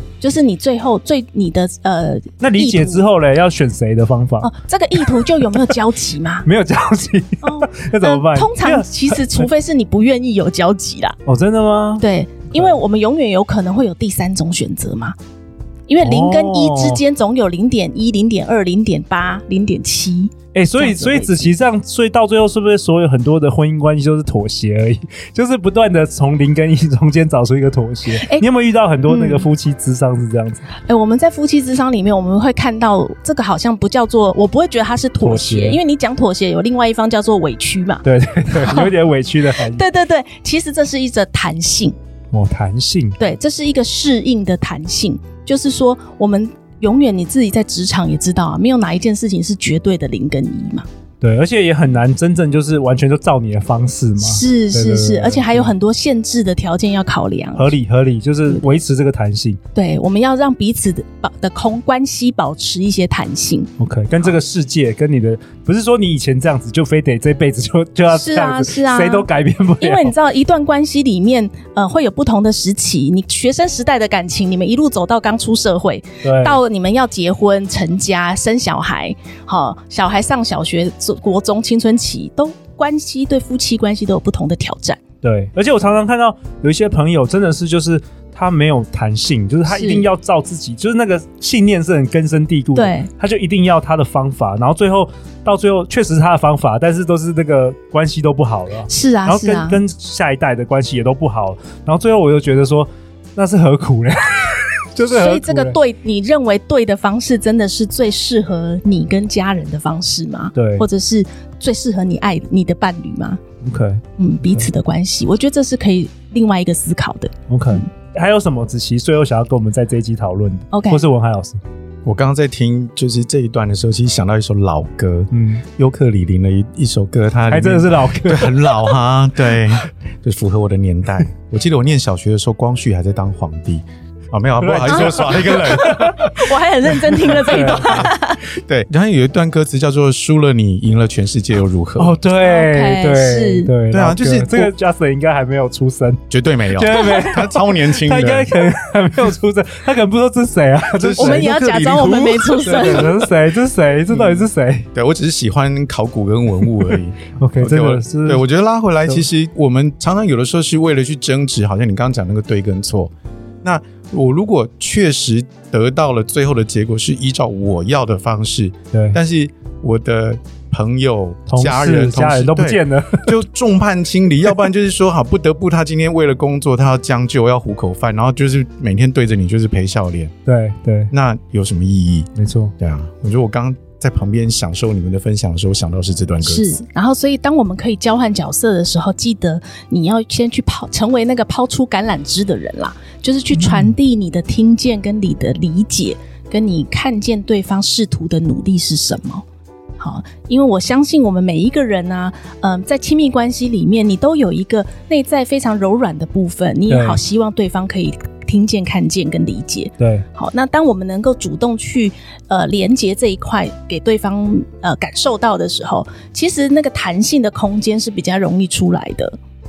就是你最后最你的呃，那理解意图之后嘞，要选谁的方法？？哦，这个意图就有没有交集嘛没有交集，哦， 那怎么办？呃通因常为其实，除非是你不愿意有交集 啦，哦，真的吗？对，因为我们永远有可能会有第三种选择嘛。因为零跟一之间总有零点一、零点二、零点八、零点七，哎、所这以样子所以会子琪这样，所以到最后是不是所有很多的婚姻关系都是妥协而已？ 就是不断的从零跟一中间找出一个妥协。哎你有没有遇到很多那个嗯夫妻之商是这样子？哎、我们在夫妻之商里面，我们会看到这个好像不叫做，我不会觉得它是妥妥协，协因为你讲妥协，有另外一方叫做委屈嘛。对对对， 有一点委屈的含义。对对对，其实这是一则弹性，哦，弹性对，这是一个适应的弹性，就是说我们永远你自己在职场也知道啊，没有哪一件事情是绝对的零跟一嘛。对，而且也很难真正就是完全就照你的方式嘛，是对对是对嗯是，对而且还有很多限制的条件要考量。合理合理，就是维持这个弹性。对，我们要让彼此的保的空关系保持一些弹性。 OK，跟这个世界，跟你的不是说你以前这样子就非得这辈子就就要这样子，是啊是啊谁都改变不了。 因为你知道，一段关系里面，呃，会有不同的时期。你学生时代的感情，你们一路走到刚出社会，对到你们要结婚、成家、生小孩，好、小孩上小学、国中、青春期，都关系对夫妻关系都有不同的挑战。对，而且我常常看到有一些朋友真的是就是他没有弹性，就是他是一定要照自己，就是那个信念是很根深蒂固的，对，他就一定要他的方法，然后最后到最后确实是他的方法，但是都是那个关系都不好了，是然啊，后是跟、啊，跟下一代的关系也都不好，然后最后我又觉得说那是何苦呢？ 就是何苦所以这个嘞对你认为对的方式，真的是最适合你跟家人的方式吗？对或者是最适合你爱你的伴侣吗？ OK 嗯，彼此的关系，我觉得这是可以另外一个思考的。 OK。还有什么子琪最后想要跟我们在这一集讨论的 OK 或是文海老师？我刚刚在听就是这一段的时候，其实想到一首老歌，嗯，尤克里里的一一首歌，它里面还真的是老歌对，很老哈，对，就符合我的年代。我记得我念小学的时候，光绪还在当皇帝，啊，没有啊，不好意思，我耍了一个冷。 我还很认真听了这一段。对，然后有一段歌词叫做“输了你，赢了全世界又如何”，哦，对 OK，对是对对老啊哥就是这个我 Justin 应该还没有出生，绝对没有，绝对没有他超年轻的，他应该可能还没有出生， 他可能不知道这是谁啊， 这是我们也要假装我们 没出对生。这是谁？这是谁？这到底是谁对我只是喜欢考古跟文物而已。 ？OK， 对真我的是对我觉得拉回来，对其实我们常常有的时候是为了去争执，好像你刚刚讲那个对跟错。那我如果确实得到了最后的结果是依照我要的方式，对但是我的朋友、同家事人、同家事人都不对见了， 就众叛亲离，要不然就是说好，不得不他今天为了工作，他要将就，要糊口饭，然后就是每天对着你就是陪笑脸，对对，那有什么意义？没错，对啊，我觉得我刚刚在旁边享受你们的分享的时候，想到是这段歌词，是，然后所以当我们可以交换角色的时候，记得你要先去抛，成为那个抛出橄榄枝的人啦，就是去传递你的听见跟你的理解，跟你看见对方试图的努力是什么。好，因为我相信我们每一个人呢、嗯、在亲密关系里面，你都有一个内在非常柔软的部分，你也对好希望对方可以听见、看见跟理解。对好，那当我们能够主动去呃连接这一块，给对方呃感受到的时候，其实那个弹性的空间是比较容易出来的。